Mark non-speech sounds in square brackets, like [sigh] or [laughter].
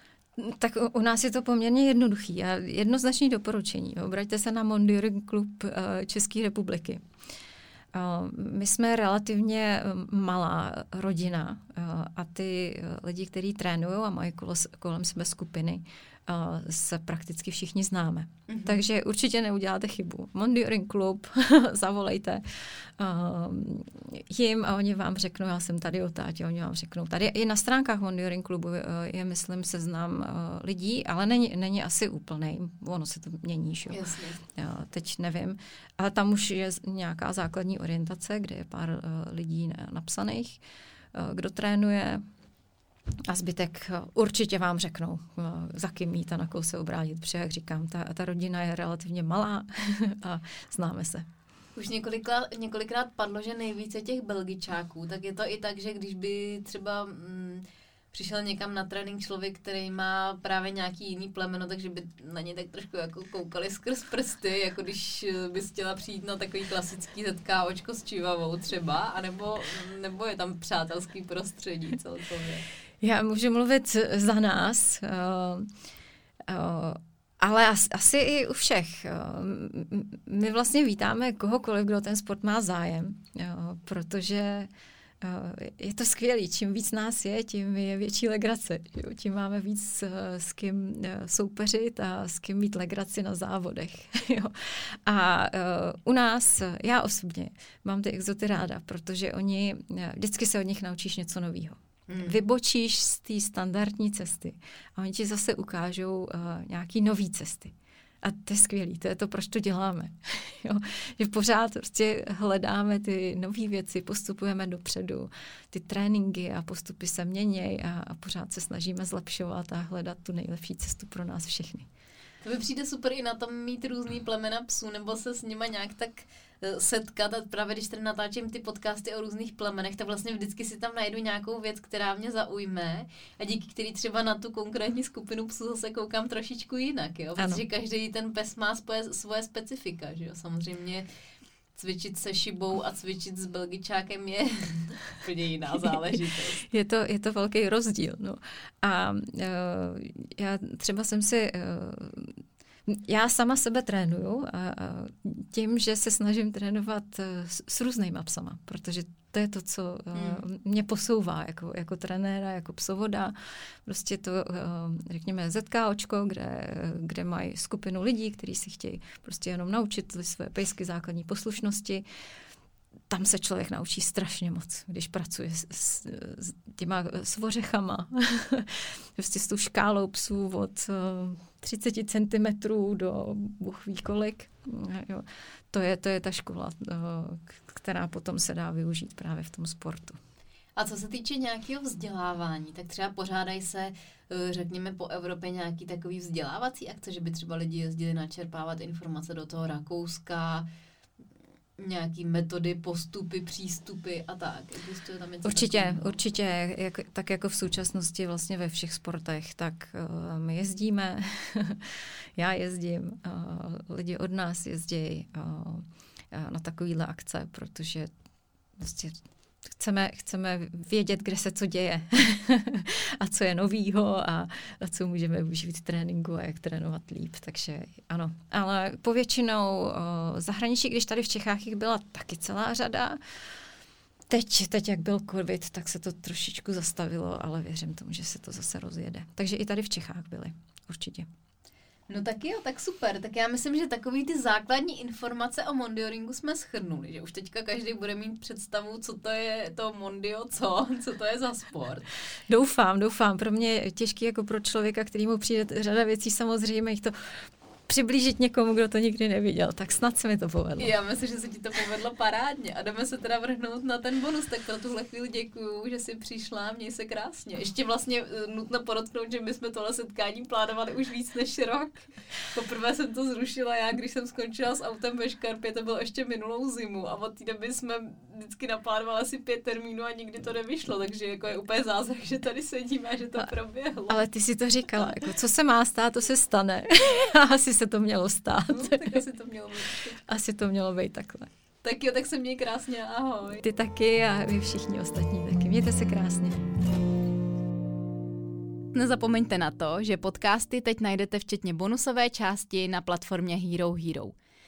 Tak u nás je to poměrně jednoduchý a jednoznačný doporučení. Obraťte se na Mondioring klub eh, České republiky. My jsme relativně eh, malá rodina a ty lidi, kteří trénují a mají kolem sebe skupiny, se prakticky všichni známe. Mm-hmm. Takže určitě neuděláte chybu. Mondioring klub, [laughs] zavolejte uh, jim a oni vám řeknou, já jsem tady o tátě, oni vám řeknou. Tady i na stránkách Mondioring klubu uh, je, myslím, seznam uh, lidí, ale není, není asi úplný. Ono se to mění, že? Jasně. Já teď nevím. Ale tam už je nějaká základní orientace, kde je pár uh, lidí napsaných, uh, kdo trénuje, a zbytek eh, určitě vám řeknou, eh, za kým mít a na koho se obrátit, protože, jak říkám, ta, ta rodina je relativně malá [laughs] a známe se. Už několikrát, několikrát padlo, že nejvíce těch belgičáků, tak je to i tak, že když by třeba mm, přišel někam na trénink člověk, který má právě nějaký jiný plemeno, takže by na ně tak trošku jako koukali skrz prsty, jako když eh, bys chtěla přijít na takový klasický očko s čivavou třeba, anebo, nebo je tam přátelský prostředí celkově. Já můžu mluvit za nás, uh, uh, ale asi, i u všech. Uh, my vlastně vítáme kohokoliv, kdo ten sport má zájem, protože je to skvělé. Čím víc nás je, tím je větší legrace. Tím máme víc s kým soupeřit a s kým mít legraci na závodech. [laughs] A u nás, já osobně, mám ty exoty ráda, protože oni, vždycky se od nich naučíš něco nového. Hmm. Vybočíš z té standardní cesty a oni ti zase ukážou uh, nějaký nové cesty. A to je skvělé, to je to, proč to děláme. [laughs] jo? Že pořád prostě hledáme ty nové věci, postupujeme dopředu, ty tréninky a postupy se mění a, a pořád se snažíme zlepšovat a hledat tu nejlepší cestu pro nás všechny. To mi přijde super i na tom mít různý plemena psů, nebo se s nima nějak tak eh, setkat a právě když tady natáčím ty podcasty o různých plemenech, tak vlastně vždycky si tam najdu nějakou věc, která mě zaujme a díky který třeba na tu konkrétní skupinu psů zase koukám trošičku jinak, jo? Protože každý ten pes má svoje, svoje specifika, že jo? Samozřejmě cvičit se šibou a cvičit s belgičákem je [laughs] úplně jiná [laughs] záležitost. Je to, je to velký rozdíl. No. A uh, já třeba jsem si uh, já sama sebe trénuju a, a tím, že se snažím trénovat eh, s, s různýma psama, protože to je to, co eh, hmm. mě posouvá jako, jako trenéra, jako psovoda. Prostě to, eh, řekněme, ZKOčko, kde, kde mají skupinu lidí, kteří si chtějí prostě jenom naučit své pejsky základní poslušnosti tam se člověk naučí strašně moc, když pracuje s, s, s těma svořechama, [laughs] prostě s tou škálou psů od 30 eh, cm do bůh ví kolik. Jo. To, je, to je ta škola, eh, která potom se dá využít právě v tom sportu. A co se týče nějakého vzdělávání, tak třeba pořádají se, eh, řekněme, po Evropě nějaký takový vzdělávací akce, že by třeba lidi jezdili načerpávat informace do toho Rakouska, nějaký metody, postupy, přístupy a tak. Existuje tam něco Určitě, takového? určitě. Jak, tak jako v současnosti vlastně ve všech sportech, tak uh, my jezdíme, [laughs] já jezdím, uh, lidi od nás jezdí uh, na takovýhle akce, protože vlastně chceme, chceme vědět, kde se co děje [laughs] a co je novýho a, a co můžeme využít v tréninku a jak trénovat líp. Takže ano, ale povětšinou o, zahraničí, když tady v Čechách jich byla taky celá řada, Teď, teď, jak byl covid, tak se to trošičku zastavilo, ale věřím tomu, že se to zase rozjede. Takže i tady v Čechách byly, určitě. No tak jo, tak super. Tak já myslím, že takový ty základní informace o mondioringu jsme schrnuli, že už teďka každý bude mít představu, co to je to mondio, co, co to je za sport. Doufám, doufám. Pro mě je těžký jako pro člověka, který mu přijde řada věcí samozřejmě, to přiblížit někomu, kdo to nikdy neviděl. Tak snad se mi to povedlo. Já myslím, že se ti to povedlo parádně. A jdeme se teda vrhnout na ten bonus. Tak pro tuhle chvíli děkuju, že jsi přišla. Měj se krásně. Ještě vlastně eh, nutno podotknout, že my jsme tohle setkání plánovali už víc než rok. Poprvé jsem to zrušila já, když jsem skončila s autem ve Škarpě, to bylo ještě minulou zimu. A od té doby jsme vždycky naplánovali asi pět termínů a nikdy to nevyšlo. Takže jako je úplně zázrak, že tady sedíme a že to proběhlo. Ale ty si to říkala, jako co se má stát, to se stane. [laughs] asi se to mělo stát. No, tak asi to mělo být. Asi to mělo být takhle. Tak jo, tak se měj krásně, ahoj. Ty taky a vy všichni ostatní taky. Mějte se krásně. Nezapomeňte na to, že podcasty teď najdete včetně bonusové části na platformě Hero Hero.